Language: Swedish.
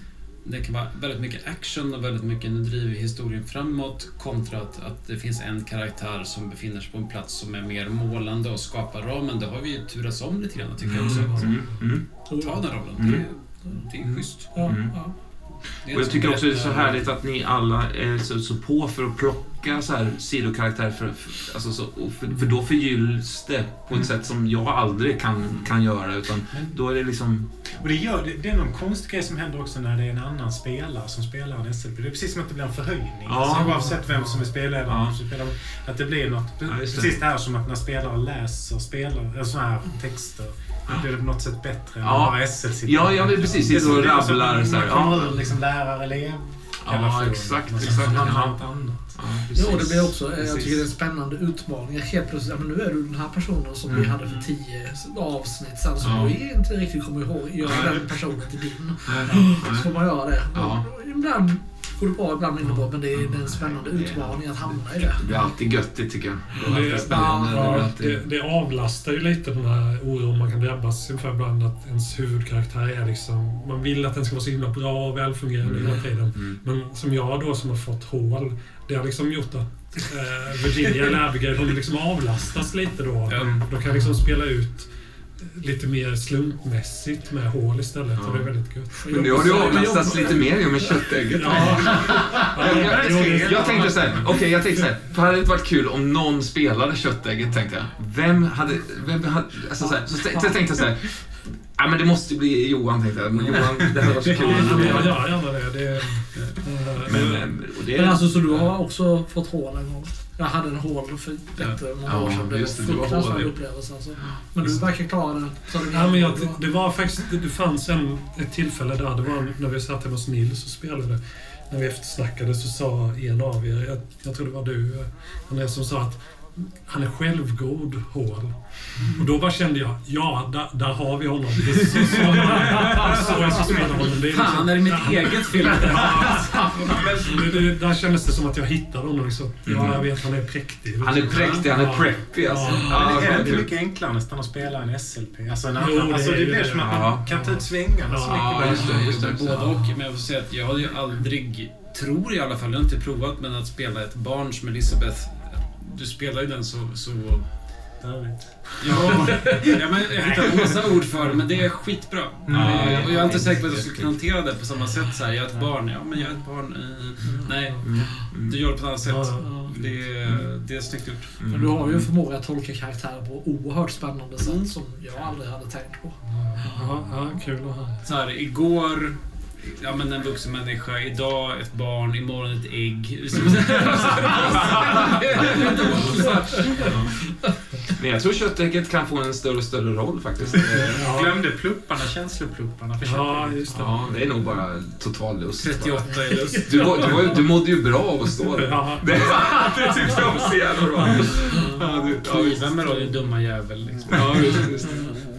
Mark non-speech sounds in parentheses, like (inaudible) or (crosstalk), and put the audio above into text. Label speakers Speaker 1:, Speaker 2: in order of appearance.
Speaker 1: Det kan vara väldigt mycket action och väldigt mycket nu driver historien framåt kontra att, att det finns en karaktär som befinner sig på en plats som är mer målande och skapar ramen. Det har vi ju turats om lite grann tycker jag också.
Speaker 2: Mm, mm.
Speaker 1: Ta den rollen.
Speaker 2: Mm.
Speaker 1: Det, är- det är schysst.
Speaker 3: Ja,
Speaker 2: Mm.
Speaker 3: ja.
Speaker 2: Och jag tycker också det är så härligt att ni alla är så, så på för att plocka så här sidokaraktärer. För, för, alltså så, för, för då förgylls det på ett sätt som jag aldrig kan, kan göra. Utan då är det liksom...
Speaker 4: Och det, gör, det, det är någon konstig grej som händer också när det är en annan spelare som spelar en SLP. Det är precis som att det blir en förhöjning.
Speaker 2: Ja.
Speaker 4: Alltså, oavsett vem som är spelledare.
Speaker 2: Ja.
Speaker 4: spelar, att det blir något.
Speaker 2: Ja, det.
Speaker 4: precis det här som att när spelare läser spelare, såna här texter. Då blir det på något sätt bättre än
Speaker 2: Ja.
Speaker 4: bara SL
Speaker 2: Ja, jag vill precis
Speaker 4: Det är
Speaker 2: sitta och rabblar
Speaker 4: att
Speaker 2: så här.
Speaker 4: Man kommer
Speaker 2: Ja,
Speaker 4: ur liksom lärare-elev
Speaker 2: ja exakt, exakt. Ja, ja,
Speaker 3: Jo, det blir också, eh, jag
Speaker 2: Precis.
Speaker 3: tycker det är en spännande utmaning. Helt plötsligt, ja, men nu är du den här personen som vi
Speaker 2: Mm.
Speaker 3: hade för tio avsnitt sen som
Speaker 2: Ja.
Speaker 3: vi inte riktigt kommer ihåg. Gör den personen till din.
Speaker 2: Nej,
Speaker 3: Så får man göra det.
Speaker 2: Ja.
Speaker 3: Och Ibland går det bra, ibland mindre bra. Men det är, det är en spännande utmaning att hamna i det.
Speaker 2: Det är alltid göttigt tycker jag. Det är
Speaker 5: Det-
Speaker 2: spännande. Det är
Speaker 5: Ja,
Speaker 2: alltid...
Speaker 5: det, det avlastar ju lite den här oron man kan drabbas inför ibland. Att ens huvudkaraktär är liksom... Man vill att den ska vara så himla bra och välfungerande
Speaker 2: Mm.
Speaker 5: hela tiden.
Speaker 2: Mm.
Speaker 5: Men som jag då som har fått hål. Det har liksom gjort att eh, Virginia eller Abigail, de liksom avlastas lite då.
Speaker 1: Ja.
Speaker 5: Då kan liksom spela ut lite mer slumpmässigt med hål istället.
Speaker 2: Ja.
Speaker 5: Och det är väldigt gött.
Speaker 2: Men nu har du avlastats lite mer ju med köttägget.
Speaker 5: Ja.
Speaker 2: Jag, tänkte så här, okej jag tänkte så här, det hade inte varit kul om någon spelade köttägget tänkte jag. Vem hade, vem hade, alltså så, här, så, så tänkte jag så här, ja men det måste bli Johan tänkte jag. Men Johan, det hade varit så
Speaker 5: Ja,
Speaker 2: kul.
Speaker 5: men jag gör gärna det. det
Speaker 2: Men, men, och det
Speaker 3: Men
Speaker 2: är,
Speaker 3: alltså, så du har också fått hål en gång? Jag hade en hål för jättemånga
Speaker 2: Ja,
Speaker 3: år sedan. Det var
Speaker 2: har
Speaker 3: fruktansvärd upplevelse alltså. Men du verkar klara det. Så det
Speaker 5: Ja, men jag, det var faktiskt, det fanns en, ett tillfälle där, det var när vi satt hemma hos Nils och spelade. När vi eftersnackade så sa en av er, jag, jag tror det var du, eh, Andreas, som sa att han är självgod, Hål. Och då bara kände jag, ja, där, där har vi honom. Det är så, så, så jag ska spela honom. Det är liksom-
Speaker 1: Fan, är det mitt eget film?
Speaker 5: det, det, där kändes det som att jag hittade honom. Liksom. Ja, jag vet, han är präktig.
Speaker 2: Han är präktig, han är preppy alltså.
Speaker 5: Ja.
Speaker 4: Men det är
Speaker 2: Ja,
Speaker 4: inte mycket enklare nästan att spela en SLP. Alltså, en
Speaker 5: Jo, det
Speaker 4: alltså det blir som att man
Speaker 2: Ja.
Speaker 4: kan ta ut svängarna så
Speaker 5: Ja,
Speaker 4: mycket.
Speaker 2: just det, just det.
Speaker 1: Både och. Men jag får säga att jag hade ju aldrig, tror i alla fall, jag har inte provat, men att spela ett barn som Elisabeth. Du spelar ju den så... så ja, (laughs) ja, men jag hittar massa ord för det, men det är skitbra.
Speaker 2: Mm.
Speaker 1: Eh, och jag är inte säker på att jag skulle kunna hantera det på samma sätt. Så här, jag är ett barn, ja men jag är ett barn. Eh, nej, du gör det på ett annat sätt.
Speaker 5: Ja,
Speaker 1: Det, är- det är snyggt gjort.
Speaker 3: Men du har ju en förmåga att tolka karaktärer på oerhört spännande sätt som jag aldrig hade tänkt på.
Speaker 5: Ja, ja, kul att höra.
Speaker 1: Så här, igår, ja men en vuxen människa, idag ett barn, imorgon ett ägg. (laughs) (laughs)
Speaker 2: Men jag tror köttägget kan få en större och större roll faktiskt.
Speaker 4: Jag glömde plupparna, känsloplupparna för
Speaker 5: Ja, just det.
Speaker 2: Ja, det är nog bara total lust.
Speaker 1: 38 i lust.
Speaker 2: Du, var- du, var, du mådde ju bra av att stå där.
Speaker 5: Ja,
Speaker 2: Det, det tyckte jag var så jävla bra. Ja, ja,
Speaker 1: är då din dumma jävel liksom?
Speaker 2: ja, just, just.